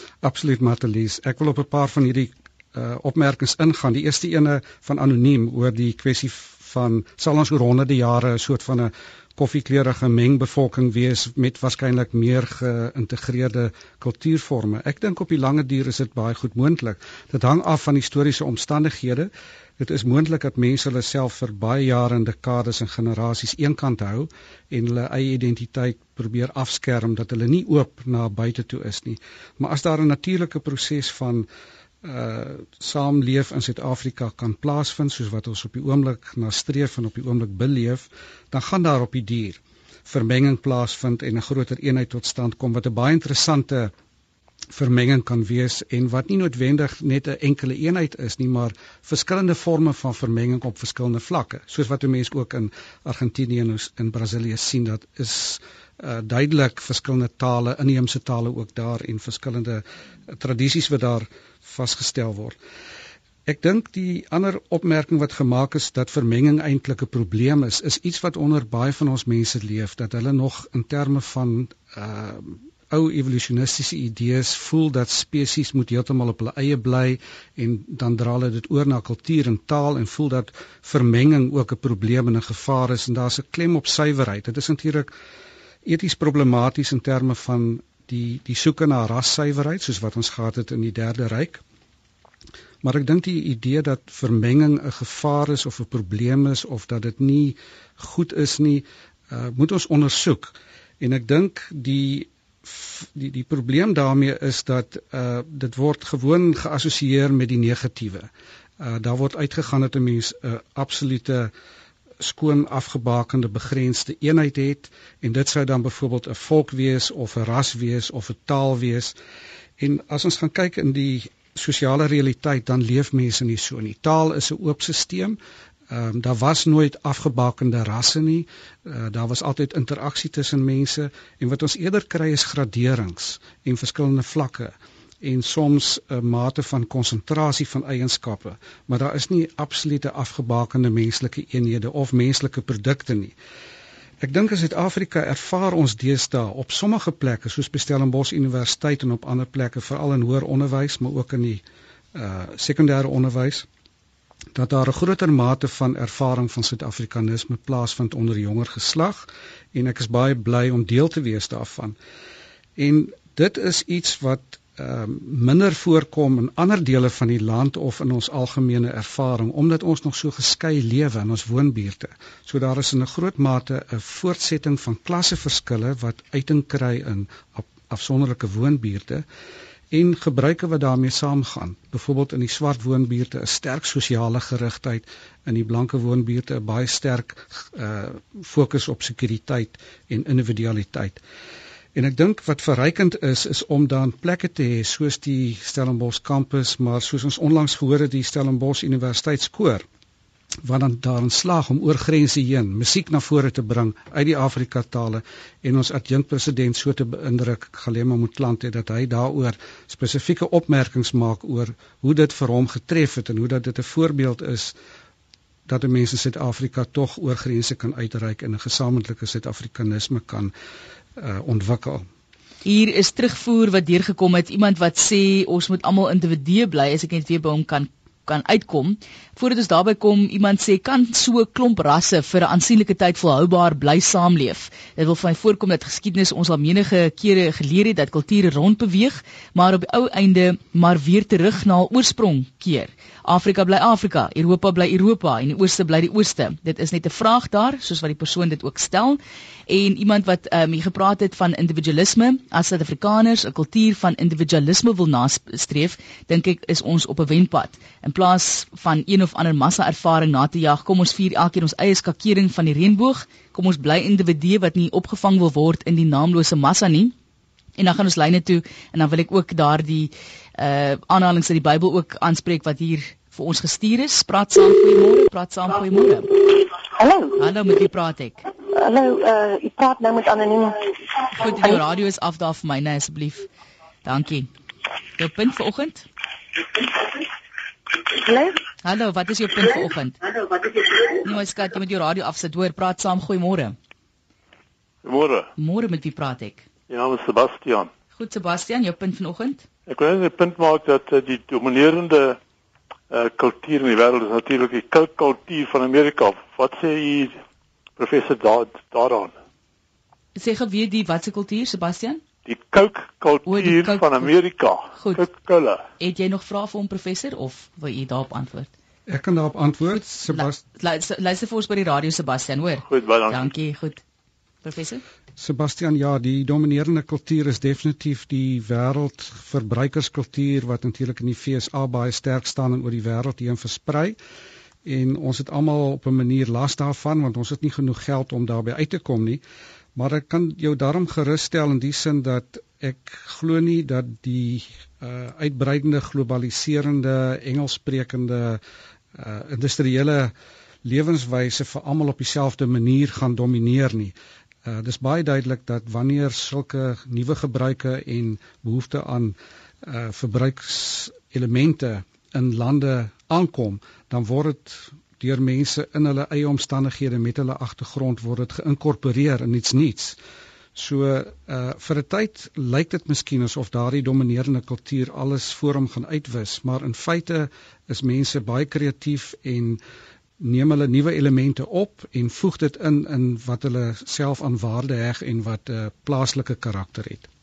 Absoluut Martelies. Ek wil op 'n paar van hierdie uh, opmerkings ingaan. Die eerste ene van anoniem oor die kwessie van sal ons oor honderde jare 'n soort van 'n koffiekleurige mengbevolking wees met waarskynlik meer geïntegreerde kultuurforme. Ek dink op die lange duur is dit baie goed moontlik. Dit hang af van historiese omstandighede. Dit is moontlik dat mense hulle self vir baie jare en dekades en generasies eenkant hou en hulle eie identiteit probeer afskerm dat hulle nie oop na buite toe is nie. Maar as daar 'n natuurlike proses van uh saamleef in Suid-Afrika kan plaasvind soos wat ons op die oomblik na streef en op die oomblik beleef, dan gaan daar op die dier vermenging plaasvind en 'n groter eenheid tot stand kom wat 'n baie interessante vermenging kan wees en wat nie noodwendig net 'n enkele eenheid is nie, maar verskillende forme van vermenging op verskillende vlakke, soos wat mense ook in Argentinië en in Brasilië sien dat is uh, duidelik verskillende tale, inheemse tale ook daar en verskillende uh, tradisies wat daar vasgestel word. Ek dink die ander opmerking wat gemaak is dat vermenging eintlik 'n probleem is, is iets wat onder baie van ons mense leef dat hulle nog in terme van uh ou evolutionistiese idees voel dat spesies moet heeltemal op hulle eie bly en dan dra hulle dit oor na kultuur en taal en voel dat vermenging ook 'n probleem en 'n gevaar is en daar's 'n klem op suiwerheid. Dit is natuurlik eties problematies in terme van die die soeke na rassuiwerheid soos wat ons gehad het in die derde ryk. Maar ek dink die idee dat vermenging 'n gevaar is of 'n probleem is of dat dit nie goed is nie, uh, moet ons ondersoek. En ek dink die die die probleem daarmee is dat uh dit word gewoon geassosieer met die negatiewe. Uh daar word uitgegaan dat 'n mens 'n uh, absolute uh skoon afgebakende begrensde eenheid het en dit sou dan byvoorbeeld 'n volk wees of 'n ras wees of 'n taal wees. En as ons gaan kyk in die sosiale realiteit dan leef mense nie so nie. Taal is 'n oop stelsel. Ehm um, daar was nooit afgebakende rasse nie. Uh, daar was altyd interaksie tussen mense en wat ons eerder kry is graderings en verskillende vlakke en soms 'n mate van konsentrasie van eienskappe, maar daar is nie absolute afgebakende menslike eenhede of menslike produkte nie. Ek dink in Suid-Afrika ervaar ons deesdae op sommige plekke soos Stellenbosch Universiteit en op ander plekke veral in hoër onderwys, maar ook in die uh sekondêre onderwys dat daar 'n groter mate van ervaring van Suid-Afrikanisme plaasvind onder jonger geslag en ek is baie bly om deel te wees daarvan. En dit is iets wat uh, minder voorkom in ander dele van die land of in ons algemene ervaring omdat ons nog so geskei lewe in ons woonbuurte. So daar is in 'n groot mate 'n voortsetting van klasseverskille wat uiting kry in afsonderlike woonbuurte en gebruike wat daarmee saamgaan. Byvoorbeeld in die swart woonbuurte 'n sterk sosiale gerigtheid, in die blanke woonbuurte 'n baie sterk uh fokus op sekuriteit en individualiteit. En ek dink wat verrykend is is om dan plekke te hê soos die Stellenbosch kampus, maar soos ons onlangs gehoor het die Stellenbosch Universiteitskoor wat dan daarin slaag om oor grense heen musiek na vore te bring uit die Afrika tale en ons adjunkt president so te beïndruk Galema Motlanthe het dat hy daaroor spesifieke opmerkings maak oor hoe dit vir hom getref het en hoe dat dit 'n voorbeeld is dat mense in Suid-Afrika tog oor grense kan uitreik en 'n gesamentlike Suid-Afrikanisme kan uh, ontwikkel. Hier is terugvoer wat deurgekom het iemand wat sê ons moet almal individue bly as ek net weer by hom kan kan uitkom. Voordat ons daarby kom, iemand sê kan so 'n klomp rasse vir 'n aansienlike tyd volhoubaar bly saamleef. Dit wil vir my voorkom dat geskiedenis ons al menige kere geleer het dat kulture rondbeweeg, maar op die ou einde maar weer terug na oorsprong keer. Afrika bly Afrika, Europa bly Europa en die Ooste bly die Ooste. Dit is net 'n vraag daar, soos wat die persoon dit ook stel. En iemand wat ehm um, hier gepraat het van individualisme, as Suid-Afrikaners 'n kultuur van individualisme wil nastreef, dink ek is ons op 'n wenpad. In plaas van een of ander massa ervaring na te jag, kom ons vier elkeen ons eie skakering van die reënboog. Kom ons bly individue wat nie opgevang wil word in die naamlose massa nie. En dan gaan ons lyne toe en dan wil ek ook daardie uh aanhalings uit die Bybel ook aanspreek wat hier vir ons gestuur is. Praat saam, goeiemôre, praat saam, goeiemôre. Hallo. Hallo, met wie praat ek? Hallo, uh ek praat nou met anoniem. Goed, die radio is af daar vir my, nee asseblief. Dankie. Jou punt vanoggend? Hallo. Hallo, wat is jou punt vanoggend? Hallo, wat is jou punt? Nee, skat, jy moet jou radio afsit. Hoor, praat saam, goeiemôre. Môre. Môre met wie praat ek? My naam is Sebastian. Goed Sebastian, jou punt vanoggend? Ek wil net 'n punt maak dat uh, die dominerende uh kultuur in die wêreld is natuurlik die kultuur van Amerika. Wat sê u professor daar daaraan? Sê gou weer die watse kultuur Sebastian? Die Coke kultuur van Amerika. Goed. Coca-Cola. Het jy nog vrae vir hom professor of wil u daarop antwoord? Ek kan daarop antwoord. Sebastian Luister vir ons by die radio Sebastian, hoor. Goed, baie dankie. Dankie, goed. Professor? Sebastian, ja, die dominerende kultuur is definitief die wêreldverbruikerskultuur wat natuurlik in die FSA baie sterk staan en oor die wêreld heen versprei. En ons het almal op 'n manier las daarvan want ons het nie genoeg geld om daarbey uit te kom nie. Maar ek kan jou daarom gerusstel in die sin dat ek glo nie dat die uh uitbreidende globaliserende Engelssprekende uh industriële lewenswyse vir almal op dieselfde manier gaan domineer nie. Uh dis baie duidelik dat wanneer sulke nuwe gebruike en behoefte aan uh verbruikselemente in lande aankom, dan word dit deur mense in hulle eie omstandighede met hulle agtergrond word dit geïnkorporeer in iets nuuts. So uh vir 'n tyd lyk dit miskien asof daardie dominerende kultuur alles voor hom gaan uitwis, maar in feite is mense baie kreatief en neem hulle nuwe elemente op en voeg dit in in wat hulle self aan waarde heg en wat 'n uh, plaaslike karakter het.